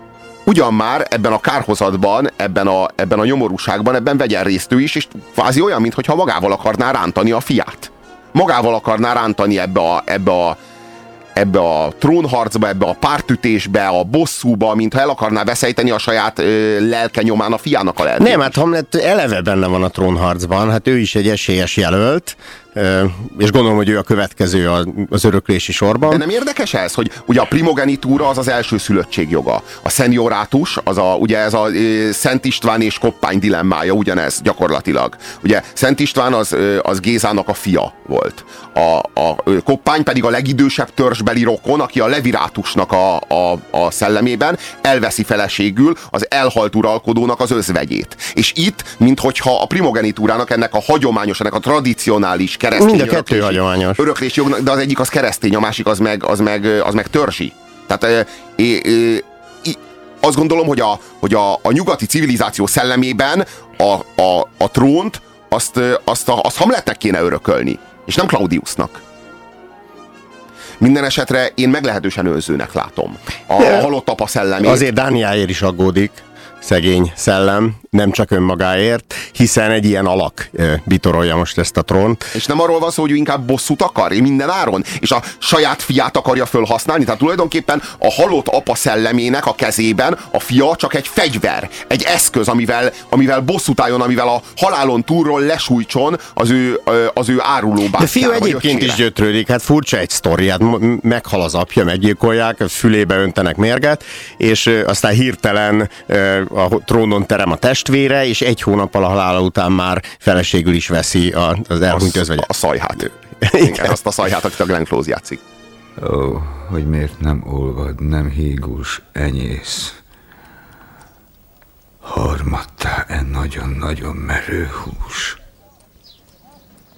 ugyan már ebben a kárhozatban, ebben a, ebben a nyomorúságban, ebben vegyen részt ő is, és kvázi olyan, mintha magával akarná rántani a fiát. Magával akarná rántani ebbe a, ebbe a, ebbe a trónharcba, ebbe a pártütésbe, a bosszúba, mintha el akarná veszejteni a saját ö, lelke nyomán a fiának a lelkét. Nem, hát Hamlet eleve benne van a trónharcban, hát ő is egy esélyes jelölt, és gondolom, hogy ő a következő az öröklési sorban. De nem érdekes ez, hogy ugye a primogenitúra az az első szülöttség joga. A szeniorátus, az a, ugye ez a Szent István és Koppány dilemmája, ugyanez gyakorlatilag. Ugye Szent István az, az Gézának a fia volt. A, a Koppány pedig a legidősebb törzsbeli rokon, aki a levirátusnak a, a, a szellemében elveszi feleségül az elhalt uralkodónak az özvegyét. És itt, minthogyha a primogenitúrának ennek a hagyományos, ennek a tradicionális keresztény Mind a kettő öröklési, hagyományos. Öröklési jog, de az egyik az keresztény, a másik az meg, az meg, az meg törzsi. Tehát é, é, é, azt gondolom, hogy a, hogy a, a nyugati civilizáció szellemében a, a, a trónt azt, azt, a, azt Hamletnek kéne örökölni, és nem Claudiusnak. Minden esetre én meglehetősen őzőnek látom a, a halott apa szellemét. Azért Dániáért is aggódik szegény szellem, nem csak önmagáért, hiszen egy ilyen alak bitorolja most ezt a trónt. És nem arról van szó, hogy ő inkább bosszút akar, minden áron, és a saját fiát akarja fölhasználni. Tehát tulajdonképpen a halott apa szellemének a kezében a fia csak egy fegyver, egy eszköz, amivel, amivel bosszút álljon, amivel a halálon túlról lesújtson az ő, az ő áruló De fiú egyébként is gyötrődik, hát furcsa egy sztori, hát meghal az apja, meggyilkolják, fülébe öntenek mérget, és aztán hirtelen a trónon terem a testvére, és egy hónappal a halála után már feleségül is veszi a, az elhunyt özvegyet. A szajhát. Igen. Azt a szajhát, akit a Glenn Close játszik. Ó, hogy miért nem olvad, nem hígus, enyész. Harmattá e nagyon-nagyon merő hús.